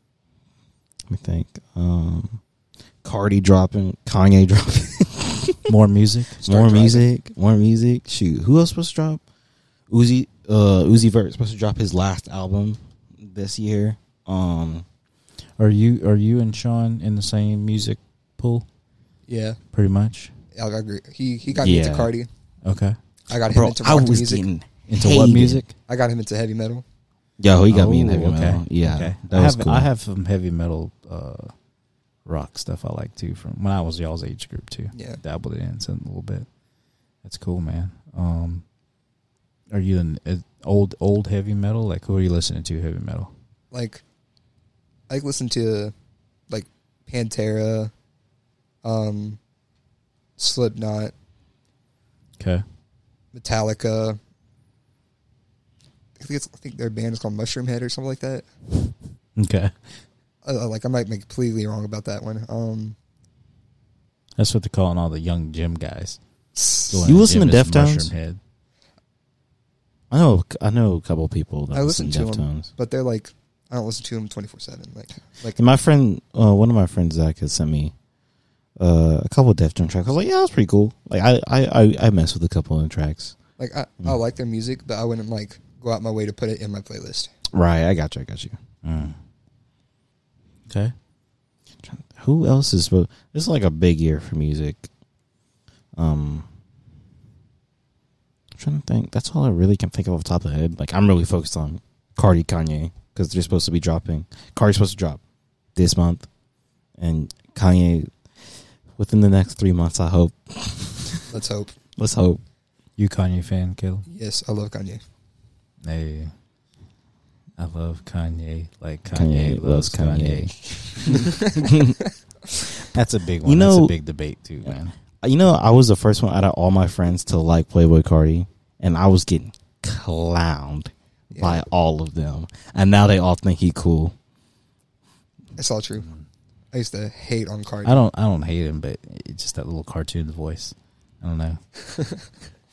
let me think. Um Cardi dropping, Kanye dropping, More music. Start more driving. music, more music. Shoot, who else supposed to drop? Uzi uh Uzi Vert supposed to drop his last album this year. Um Are you are you and Sean in the same music pool? yeah. Pretty much. I got gr- he he got me Yeah. into Cardi. Okay. I got him bro, into I rock was music. getting Into what hated. music? I got him into heavy metal. Yo, he got me in Oh, heavy metal. Yeah. okay. That I was have cool. I have some heavy metal uh, rock stuff I like too from when I was y'all's age group too. Yeah, Dabbled in some a little bit. That's cool, man. Um, are you an uh, old old heavy metal? Like who are you listening to heavy metal? like I like listen to like Pantera, um, Slipknot, Okay. Metallica. I think, it's, I think their band is called Mushroom Head or something like that. Okay. Uh, like I might be completely wrong about that one. Um, That's what they're calling all the young gym guys. Going You listen gym to is Deftones? Mushroom Head. I know I know a couple people that I listen listen to to them, Deftones. but they're like I don't listen to them twenty four seven. Like like And my friend, uh, one of my friends, Zach, has sent me uh, a couple of Def Jam tracks. I was like, yeah, that's pretty cool. Like, I, I, I, I mess with a couple of the tracks. like I, I Mm. like their music, but I wouldn't like go out my way to put it in my playlist. Right, I got you, I got you. Mm. Okay. Who else is supposed? This is like a big year for music. Um, I'm trying to think. That's all I really can think of off the top of the head. Like, I'm really focused on Cardi, Kanye, because they're supposed to be dropping. Cardi's supposed to drop this month, and Kanye within the next three months. I hope. Let's hope. Let's hope. You Kanye fan, Caleb? Yes, I love Kanye. Hey, I love Kanye. Like Kanye, Kanye loves loves Kanye. That's a big one. You That's know- a big debate too, man. You know, I was the first one out of all my friends to like Playboy Cardi, and I was getting clowned Yeah, by all of them. And now they all think he cool. it's all true. I used to hate on Cardi. I don't. I don't hate him, but it's just that little cartoon voice. I don't know.